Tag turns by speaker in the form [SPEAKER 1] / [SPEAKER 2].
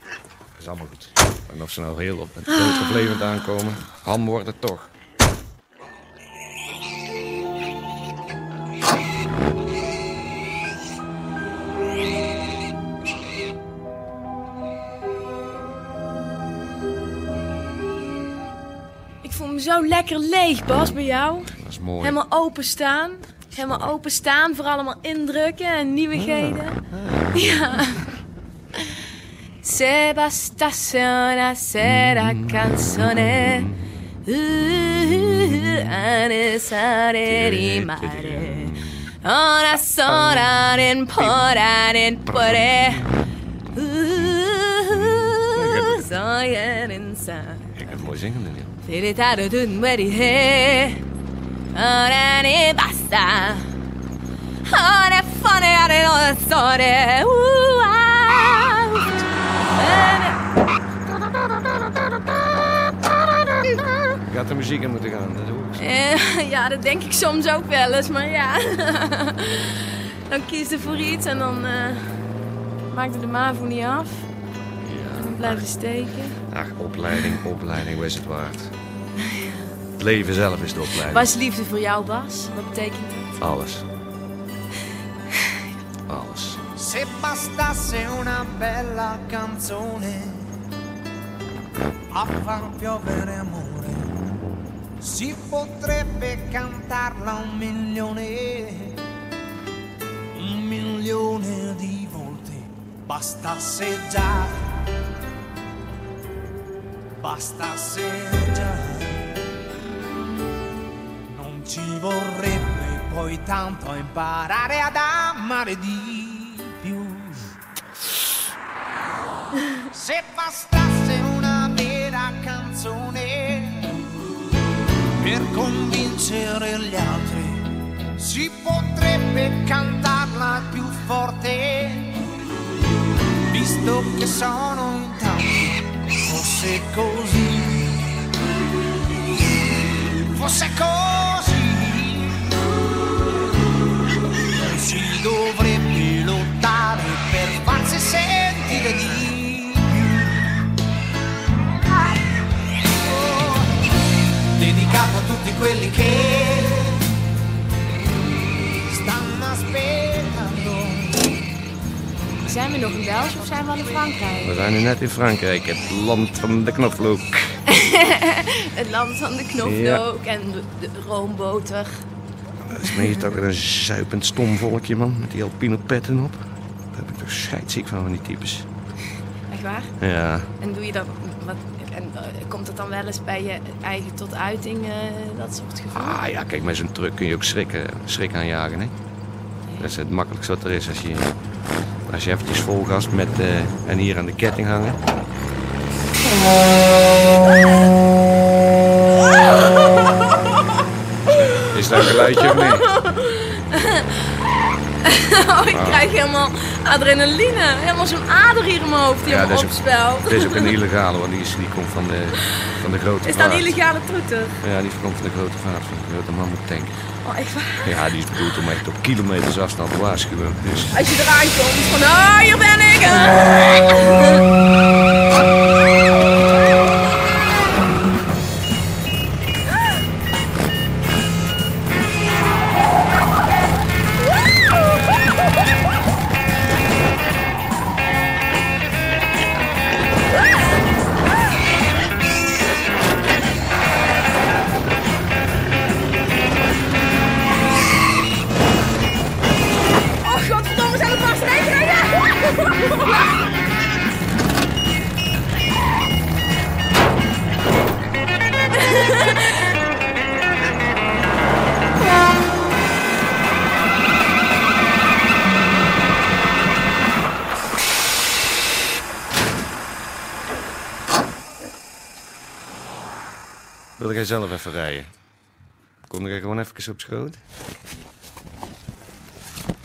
[SPEAKER 1] is allemaal goed. En of ze nou heel op dood of levend aankomen, ham wordt het toch.
[SPEAKER 2] Ik voel me zo lekker leeg, Bas, bij jou.
[SPEAKER 1] Dat is mooi.
[SPEAKER 2] Helemaal openstaan. Helemaal openstaan voor allemaal indrukken en nieuwigheden.
[SPEAKER 1] Ah.
[SPEAKER 2] Ja. Se basta sola sera canzone uh, uh, uh, anesare rimare Ora sola in pora in pore Uh, uh, staan.
[SPEAKER 1] Ik heb mooi zingen, Daniel.
[SPEAKER 2] Deritare tutto è Ora ne basta. Ora fare alle nostre storie. Uh, ah.
[SPEAKER 1] Ik had de muziek in moeten gaan, dat doe ik.
[SPEAKER 2] Eh, Ja, dat denk ik soms ook wel eens, maar ja. Dan kies je voor iets en dan eh, maakt het de MAVO niet af. En dan blijf je steken.
[SPEAKER 1] Ach, opleiding, opleiding, was het waard. Het leven zelf is de opleiding.
[SPEAKER 2] Wat is liefde voor jou, Bas? Wat betekent dat?
[SPEAKER 1] Alles. Alles.
[SPEAKER 3] Se bastasse una bella canzone a far piovere amore, si potrebbe cantarla un milione, un milione di volte, bastasse già, bastasse già. Non ci vorrebbe poi tanto imparare ad amare di più. Se bastasse una vera canzone per convincere gli altri, si potrebbe cantarla più forte, visto che sono in tanti, fosse così, fosse così, non si dovrebbe lottare per farsi sentire di più. Dedicato a tutti quelli che stanno aspettando.
[SPEAKER 2] Zijn we nog in België of zijn we al in Frankrijk?
[SPEAKER 1] We zijn nu net in Frankrijk, het land van de knoflook.
[SPEAKER 2] Het land van de knoflook en de, de roomboter.
[SPEAKER 1] Dat is meer toch weer een zuipend stom volkje, man. Met die alpino petten op. Daar heb ik toch scheidziek van, van die types.
[SPEAKER 2] Echt waar?
[SPEAKER 1] Ja,
[SPEAKER 2] En doe je dat? Wat, en eh, komt dat dan wel eens bij je eigen tot uiting, eh, dat soort gevoel?
[SPEAKER 1] Ah ja, kijk, met zo'n truck kun je ook schrikken, schrik aanjagen, hè? Dat is het makkelijkste wat er is. Als je, als je eventjes vol gas met eh, en hier aan de ketting hangen. Is dat een geluidje of niet?
[SPEAKER 2] Oh, ik krijg helemaal adrenaline. Helemaal zo'n ader hier in mijn hoofd die
[SPEAKER 1] Ja,
[SPEAKER 2] ja,
[SPEAKER 1] dat is ook-
[SPEAKER 2] opspelt.
[SPEAKER 1] Dit is ook een illegale, want die, is, die komt van de, van de grote
[SPEAKER 2] Is dat
[SPEAKER 1] vaart.
[SPEAKER 2] illegale toeter?
[SPEAKER 1] Ja, die komt van de grote vaart, van de grote mammoetank.
[SPEAKER 2] Oh, echt waar?
[SPEAKER 1] Ja, die is bedoeld om echt op kilometers afstand te waarschuwen. Dus
[SPEAKER 2] Als je eraan komt van, oh, hier ben ik. ah. Oh, godverdomme, zijn het maar snijden.
[SPEAKER 1] Wil jij zelf even rijden? Kom jij gewoon even op schoot?